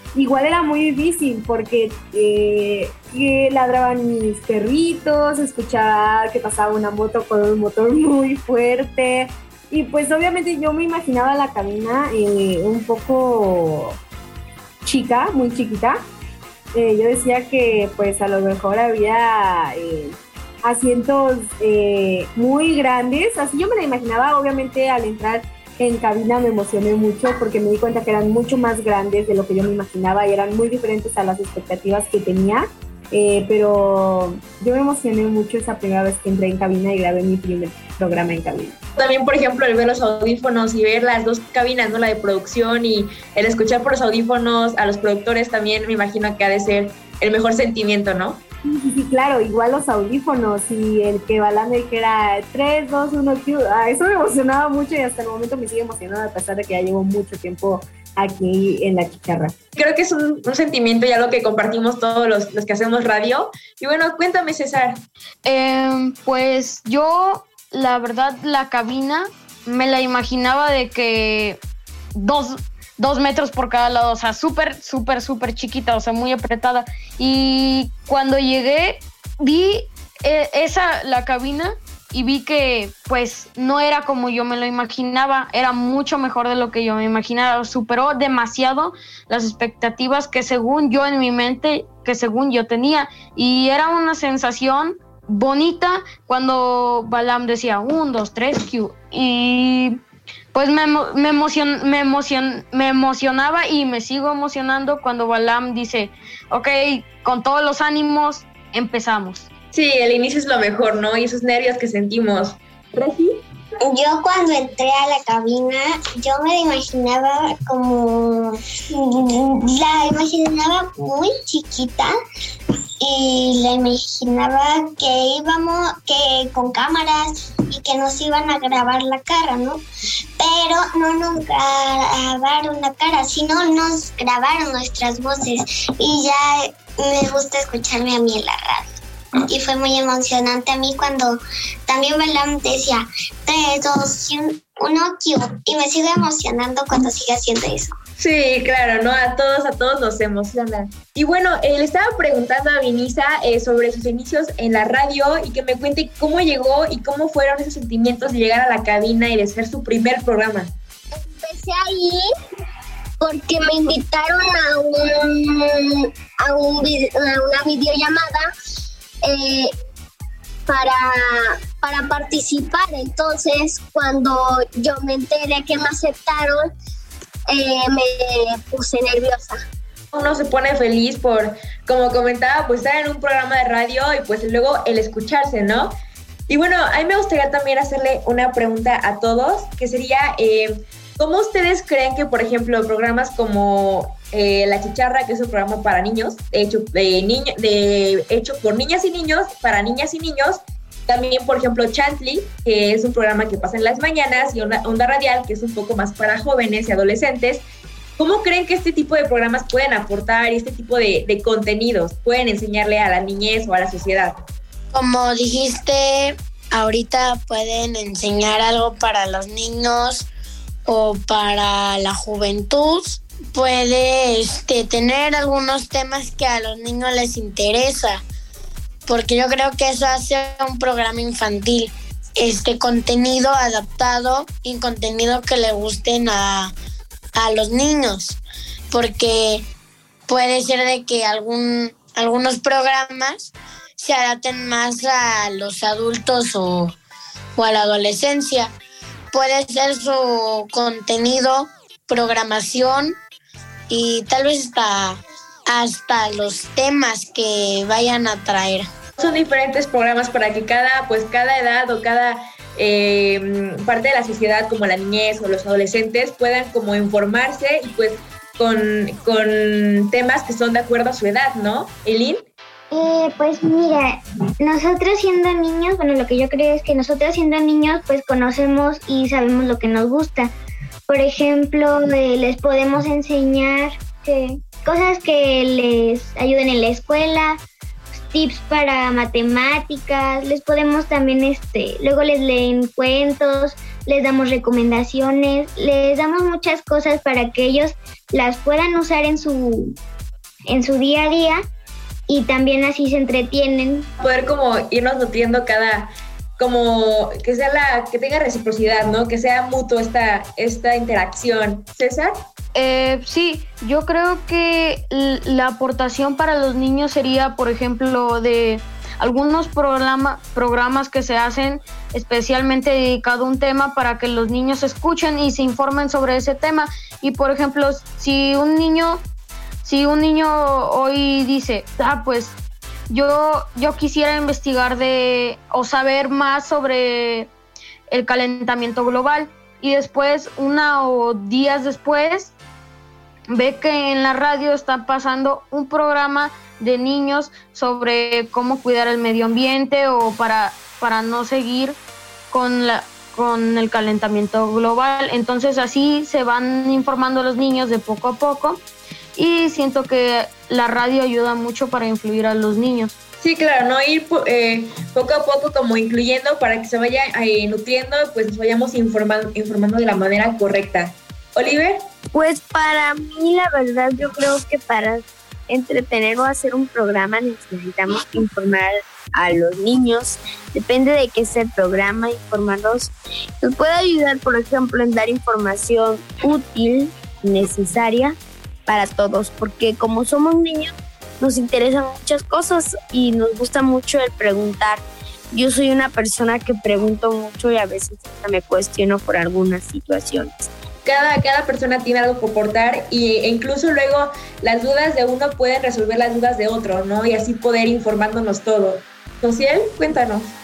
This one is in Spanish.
Igual era muy difícil porque eh, ladraban mis perritos, escuchaba que pasaba una moto con un motor muy fuerte y pues obviamente yo me imaginaba la cabina eh, un poco chica, muy chiquita. Eh, yo decía que pues a lo mejor había asientos eh, muy grandes. Así yo me la imaginaba, obviamente al entrar en cabina me emocioné mucho porque me di cuenta que eran mucho más grandes de lo que yo me imaginaba y eran muy diferentes a las expectativas que tenía. Eh, pero yo me emocioné mucho esa primera vez que entré en cabina y grabé mi primer programa en cabina. También, por ejemplo, el ver los audífonos y ver las dos cabinas, ¿no? La de producción y el escuchar por los audífonos a los productores también me imagino que ha de ser el mejor sentimiento, ¿no? Sí, sí, claro, igual los audífonos y el que Balán dijera 3, 2, 1, Q, eso me emocionaba mucho y hasta el momento me sigue emocionando a pesar de que ya llevo mucho tiempo aquí en la chicharra. Creo que es un, sentimiento y algo que compartimos todos los, que hacemos radio. Y bueno, cuéntame César. Em, pues yo, la verdad, la cabina me la imaginaba de que dos dos metros por cada lado, o sea, súper, súper, súper chiquita, o sea, muy apretada. Y cuando llegué, vi eh, esa, la cabina, y vi que pues no era como yo me lo imaginaba, era mucho mejor de lo que yo me imaginaba, superó demasiado las expectativas que según yo en mi mente, que según yo tenía, y era una sensación bonita cuando Balam decía un, dos, tres, Q, y pues me, me, emocion, me, emocion, me emocionaba y me sigo emocionando cuando Balam dice, ok, con todos los ánimos, empezamos. Sí, el inicio es lo mejor, ¿no? Y esos nervios que sentimos. ¿Reci? Yo cuando entré a la cabina, yo me la imaginaba como, la imaginaba muy chiquita y la imaginaba que íbamos, que con cámaras y que nos iban a grabar la cara, ¿no? Pero no nos grabaron la cara, sino nos grabaron nuestras voces y ya me gusta escucharme a mí en la radio y fue muy emocionante a mí cuando también Balam decía 3, 2, 1, y me sigue emocionando cuando sigue haciendo eso. Sí, claro, ¿no? A todos, a todos nos emociona. Y bueno, eh, le estaba preguntando a Vinisa eh, sobre sus inicios en la radio y que me cuente cómo llegó y cómo fueron esos sentimientos de llegar a la cabina y de ser su primer programa. Empecé ahí porque me invitaron a, un, a, un, a una videollamada eh, para, para participar. Entonces, cuando yo me enteré que me aceptaron, eh, me puse nerviosa. Uno se pone feliz por, como comentaba, pues estar en un programa de radio y pues luego el escucharse, ¿no? Y bueno, a mí me gustaría también hacerle una pregunta a todos, que sería, eh, ¿Cómo ustedes creen que, por ejemplo, programas como eh, La Chicharra, que es un programa para niños, hecho, de de, hecho por niñas y niños, para niñas y niños, también, por ejemplo, Chantley, que es un programa que pasa en las mañanas, y Onda Radial, que es un poco más para jóvenes y adolescentes. ¿Cómo creen que este tipo de programas pueden aportar este tipo de, de contenidos pueden enseñarle a la niñez o a la sociedad? Como dijiste, ahorita pueden enseñar algo para los niños o para la juventud. Puede este, tener algunos temas que a los niños les interesa porque yo creo que eso hace un programa infantil, este contenido adaptado y contenido que le gusten a, los niños, porque puede ser de que algún, algunos programas se adapten más a los adultos o, o a la adolescencia. Puede ser su contenido, programación y tal vez hasta hasta los temas que vayan a traer. Son diferentes programas para que cada, pues cada edad o cada eh, parte de la sociedad, como la niñez o los adolescentes, puedan como informarse y pues con, con temas que son de acuerdo a su edad, ¿no? Elin. Eh, pues mira, nosotros siendo niños, bueno, lo que yo creo es que nosotros siendo niños, pues conocemos y sabemos lo que nos gusta. Por ejemplo, eh, les podemos enseñar que cosas que les ayuden en la escuela, tips para matemáticas, les podemos también, este, luego les leen cuentos, les damos recomendaciones, les damos muchas cosas para que ellos las puedan usar en su, en su día a día y también así se entretienen. Poder como irnos nutriendo cada, como que sea la, que tenga reciprocidad, ¿no? Que sea mutuo esta, esta interacción. César. Eh, sí, yo creo que la aportación para los niños sería, por ejemplo, de algunos programa, programas que se hacen especialmente dedicado a un tema para que los niños escuchen y se informen sobre ese tema. Y por ejemplo, si un niño, si un niño hoy dice, ah, pues yo, yo quisiera investigar de o saber más sobre el calentamiento global y después, una o días después, ve que en la radio está pasando un programa de niños sobre cómo cuidar el medio ambiente o para, para no seguir con, la, con el calentamiento global. Entonces así se van informando los niños de poco a poco y siento que la radio ayuda mucho para influir a los niños. Sí, claro, ¿no? Ir eh, poco a poco como incluyendo para que se vaya eh, nutriendo, pues nos vayamos informando, informando de la manera correcta. Oliver. Pues para mí la verdad yo creo que para entretener o hacer un programa necesitamos informar a los niños. Depende de qué sea el programa, informarlos. Nos puede ayudar, por ejemplo, en dar información útil, necesaria para todos, porque como somos niños nos interesan muchas cosas y nos gusta mucho el preguntar. Yo soy una persona que pregunto mucho y a veces me cuestiono por algunas situaciones cada, cada persona tiene algo que aportar e incluso luego las dudas de uno pueden resolver las dudas de otro, ¿no? Y así poder informándonos todo. Social, cuéntanos.